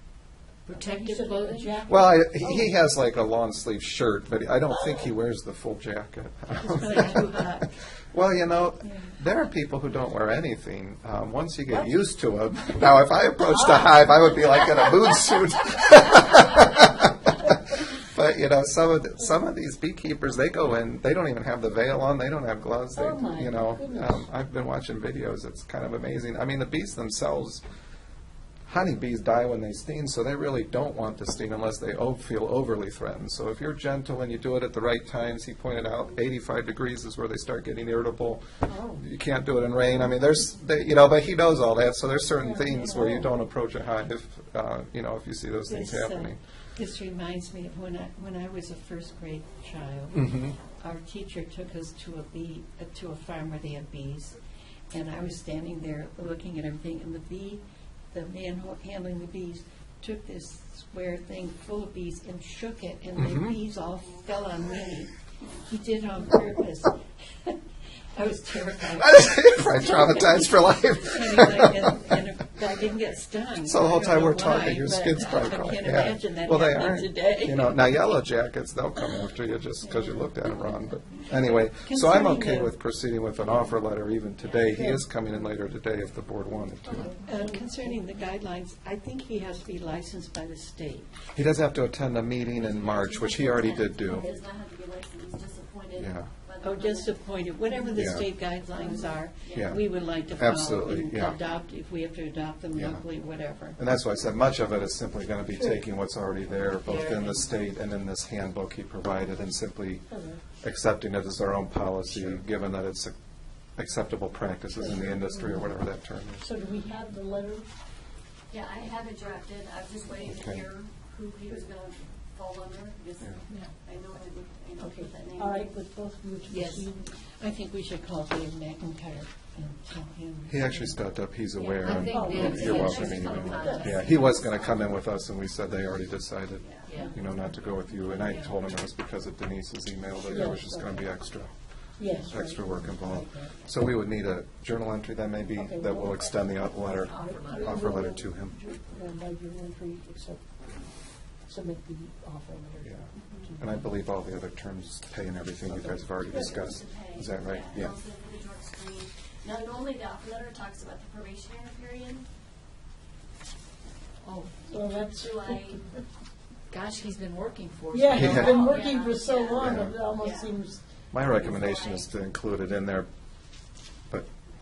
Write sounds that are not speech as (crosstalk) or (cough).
you Protective said a clothing? jacket? Well, I- he he has like a long sleeve shirt, but I don't think he wears the full jacket. (laughs) It's too hot. (laughs) Well, you know, there are people who don't wear anything. Um, once you get used to them, now if I approached the hive, I would be like in a mood suit. (laughs) but you know, some of the, some of these beekeepers, they go in, they don't even have the veil on, they don't have gloves. They, Oh, my you know, goodness. um, I've been watching videos. It's kind of amazing. I mean, the bees themselves. Honeybees die when they sting, so they really don't want to sting unless they o- feel overly threatened. So if you're gentle and you do it at the right times, he pointed out, 85 degrees is where they start getting irritable. Oh, You can't do it in rain. I mean, there's, they, you know, but he knows all that. So there's certain things where you don't approach a hive, uh, you know, if you see those things This, uh, happening. (laughs) This reminds me of when I, when I was a first grade child. Mm-hmm. Our teacher took us to a bee, uh, to a farm where they had bees, and I was standing there looking at everything, and the bee, the man ho- handling the bees, took this square thing full of bees and shook it, and the Mm-hmm. bees all fell on me. He did it on purpose. (laughs) I was terrified. Right, traumatized for life. Anyway, and, and if I didn't get stung. So the I whole don't time know we're talking, why, your but skin's probably I crawling. can't Yeah. imagine that Well, they happening aren't. today. You know, now yellow jackets, they'll come after you just because you looked at them wrong. But anyway, so I'm Concerning okay the- with proceeding with an offer letter even today. He Yeah. is coming in later today if the board wanted to. Uh, Concerning the guidelines, I think he has to be licensed by the state. He does have to attend a meeting in March, which he already did do. Does not have to be licensed, he's just appointed. Yeah. by the Oh, governor. disappointed, whatever the Yeah. state guidelines are, Yeah. we would like to follow. Absolutely, and yeah. Adopt, if we have to adopt them Yeah. locally, whatever. And that's why I said much of it is simply going to be taking what's already there, both in Yeah. the state and in this handbook he provided, and simply Uh-huh. accepting it as our own policy, given that it's acceptable practices in the industry or whatever that term is. So do we have the letter? Yeah, I have it drafted, I was just waiting to Okay. hear who he was gonna fall under, because I know I would, you know, Okay, put that name. all right, with both of you to Yes. proceed. I think we should call Dave McIntyre and tell him. He actually stepped up, he's aware, I and think you're- Nancy you're had welcome just anyway. come up. Yeah, he was going to come in with us, and we said they already decided, Yeah. you know, not to go with you, and I told him it was because of Denise's email, that there was just going to be extra. Yes. right. extra work involved. So we would need a journal entry then maybe that will extend the letter, offer letter to him. Well, by your entry, except submit the offer Yeah. letter. And I believe all the other terms, pay and everything you guys have already discussed. Is that right? Yeah. Yeah, and also for the drug screen. Now, normally the letter talks about the probationary period, Oh, So that's. July, gosh, he's been working for us. Yeah, he's Yeah. been working for so Yeah. long, it Yeah. Yeah. almost seems, My recommendation is to include it in there, but